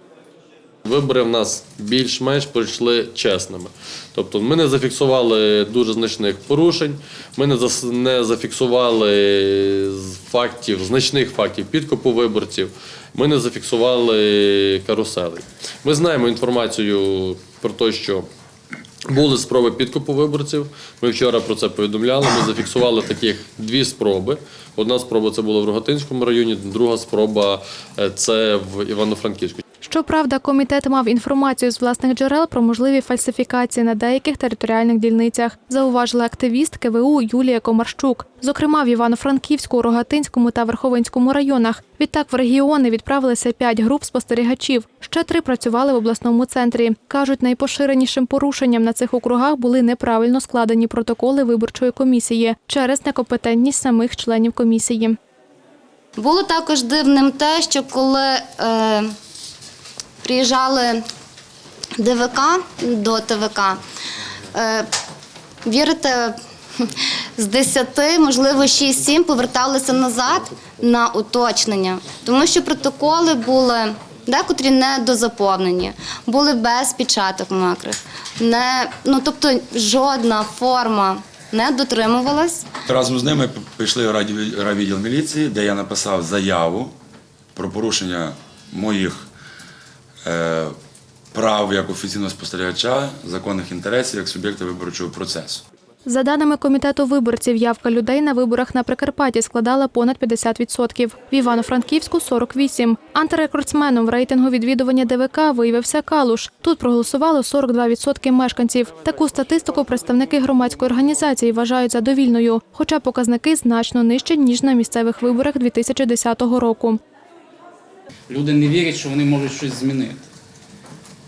Вибори в нас більш-менш пройшли чесними. Тобто ми не зафіксували дуже значних порушень, ми не зафіксували фактів, значних фактів підкупу виборців, ми не зафіксували каруселей. Ми знаємо інформацію про те, що були спроби підкупу виборців. Ми вчора про це повідомляли. Ми зафіксували таких дві спроби. Одна спроба це була в Рогатинському районі, друга спроба е, це в Івано-Франківську. Щоправда, комітет мав інформацію з власних джерел про можливі фальсифікації на деяких територіальних дільницях. Зауважила активіст КВУ Юлія Комарщук. Зокрема, в Івано-Франківську, Рогатинському та Верховинському районах. Відтак в регіони відправилися п'ять груп спостерігачів. Ще три працювали в обласному центрі. Кажуть, найпоширенішим порушенням на цих округах були неправильно складені протоколи виборчої комісії через некомпетентність самих членів комісії. Було також дивним те, що коли е, приїжджали ДВК до ТВК, е, вірите, з 10, можливо, 6-7 поверталися назад на уточнення, тому що протоколи були декотрі недозаповнені, були без печаток мокрих. Не, ну, тобто жодна форма не дотримувалась. Разом з ними пішли в райвідділ міліції, де я написав заяву про порушення моїх прав як офіційного спостерігача, законних інтересів як суб'єкта виборчого процесу. За даними комітету виборців, явка людей на виборах на Прикарпатті складала понад 50%. В Івано-Франківську 48%. Антирекордсменом в рейтингу відвідування ДВК виявився Калуш. Тут проголосувало 42% мешканців. Таку статистику представники громадської організації вважають задовільною, хоча показники значно нижчі ніж на місцевих виборах 2010 року. Люди не вірять, що вони можуть щось змінити.